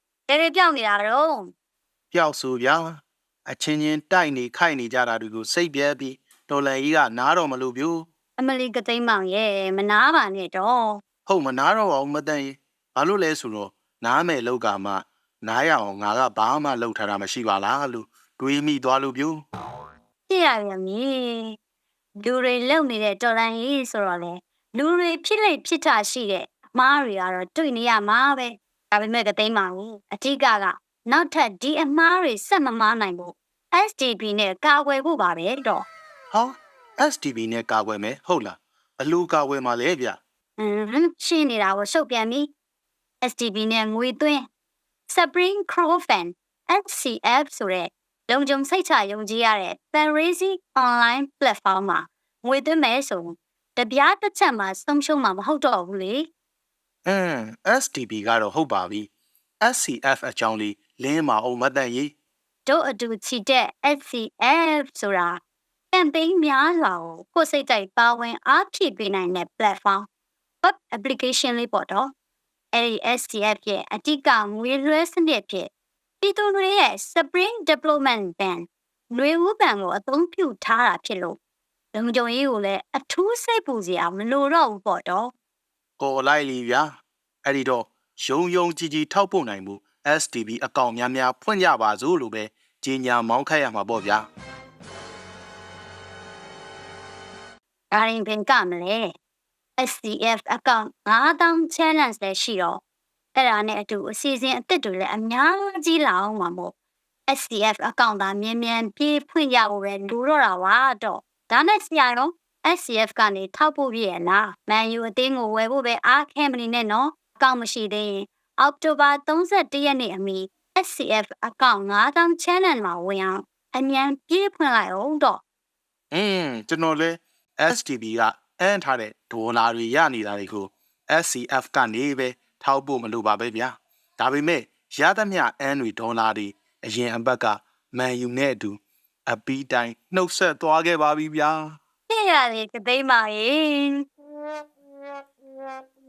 ရေပြောင်းနေတာတော့ပျောက်ဆိုဗျာအချင်းချင်းတိုက်နေခိုက်နေကြတာတွေကိုစိတ်ပြဲပြီးတော်လန်ကြီးကနားတော့မလို့ပြူအမလီကသိန်းမောင်ရေမနာပါနဲ့တော့ဟုတ်မနာတော့ပါဘူးမတန်ကြီးဘာလို့လဲဆိုတော့နားမယ်လောက်ကမှနားရအောင်ငါကဘာမှလှုပ်ထားတာမရှိပါလားလို့တွေးမိသွားလို့ပြူပြရပြန်ပြီလူတွေလုံနေတဲ့တော်လန်ကြီးဆိုတော့လေလူတွေဖြစ်လိဖြစ်တာရှိတဲ့အမားတွေကတော့တွေ့နေရမှာပဲ ဒါပေမဲ့ကသိန်းမောင်ကြီးအထက်ကကနောက်ထပ်ဒီအမားတွေဆက်မမားနိုင်ဘူး STP နဲ့ကာဝယ်ဖို့ပါပဲတော့ဟာ STB နဲ့ကာကွယ်မယ်ဟုတ်လားဘလို့ကာကွယ်မှာလဲဗျ။အင်းရှင်းနေတာကိုရှုပ်ပြန်ပြီ။ STB နဲ့ငွေသွင်း Spring Crowfan SCF ဆိုတဲ့လုံခြုံစိတ်ချယုံကြည်ရတဲ့ fundraising online platform မှာငွေသွင်းမယ်ဆိုရင်တပြားတစ်ချက်မှဆုံးရှုံးမှာမဟုတ်တော့ဘူးလေ အင်း STB ကတော့ဟုတ်ပါပြီ SCF အကြောင်းလေးလင်းမအောင်မတန်ကြီး။တို့အတူချီတဲ့ SCF ဆိုတာ campaign များစွာကိုကိုယ်စိတ်ကြိုက်ပါဝင်အားဖြည့်ပေးနိုင်တဲ့ platform web application လေးပေါ့တော့။အဲဒီ SCF ရဲ့အတိကငွေလွှဲစနစ်ဖြစ်ပြည်သူတွေရဲ့ Spring Development Ban ຫນွေဦးပံကိုအသုံးပြုထားတာဖြစ်လို့လုံခြုံရေးကိုလည်းအထူးစိတ်ပူစရာမလိုတော့ဘူးပေါ့တော့ ကော်လိုက်လီဗျာအဲ့ဒီတော့ယုံယုံကြည်ကြည်ထောက်ပို့နိုင်မှု STB အကောင့်များများဖွင့်ကြပါစို့လို့ပဲကြီးညာမောင်းခတ်ရမှာပေါ့ဗျာဒါရင်ဘယ်ကမလဲ SDF အကောင့်9000 challenge လည်းရှိတော့အဲ့ဒါနဲ့အတူအစီအစဉ်အစ်စ်တွေလည်းအများကြီးလာအောင်မှာမို့ SDF အကောင့်သားမြ мян ပြေးဖွင့်ရဖို့ပဲလိုတော့တာပါတော့ဒါနဲ့ဆရာတော့ SCF ကနေထောက်ဖို့ပြည့်ရလားမန်ယူအသင်းကိုဝယ်ဖို့ပဲအားခဲမနေနဲ့နော်အကောင့်မရှိသေးရင်အောက်တိုဘာ31ရက်နေ့အမီ SCF account 9000 challenge မှာဝင်အောင်အမြန်ပြေးဖွင့်လိုက်အောင်တော့အင်းကျွန်တော်လဲ STB ကအန်းထားတဲ့ဒေါ်လာတွေရနေတာတွေကို SCF ကနေပဲထောက်ပို့မလို့ပါပဲဗျာဒါပေမဲ့ရသမျှအန်းတွေဒေါ်လာတွေအရင်အပတ်ကမန်ယူနဲ့အတူအပီးတိုင်းနှုတ်ဆက်သွားခဲ့ပါပြီဗျာ ပြရလေကသိမ်းပါရင်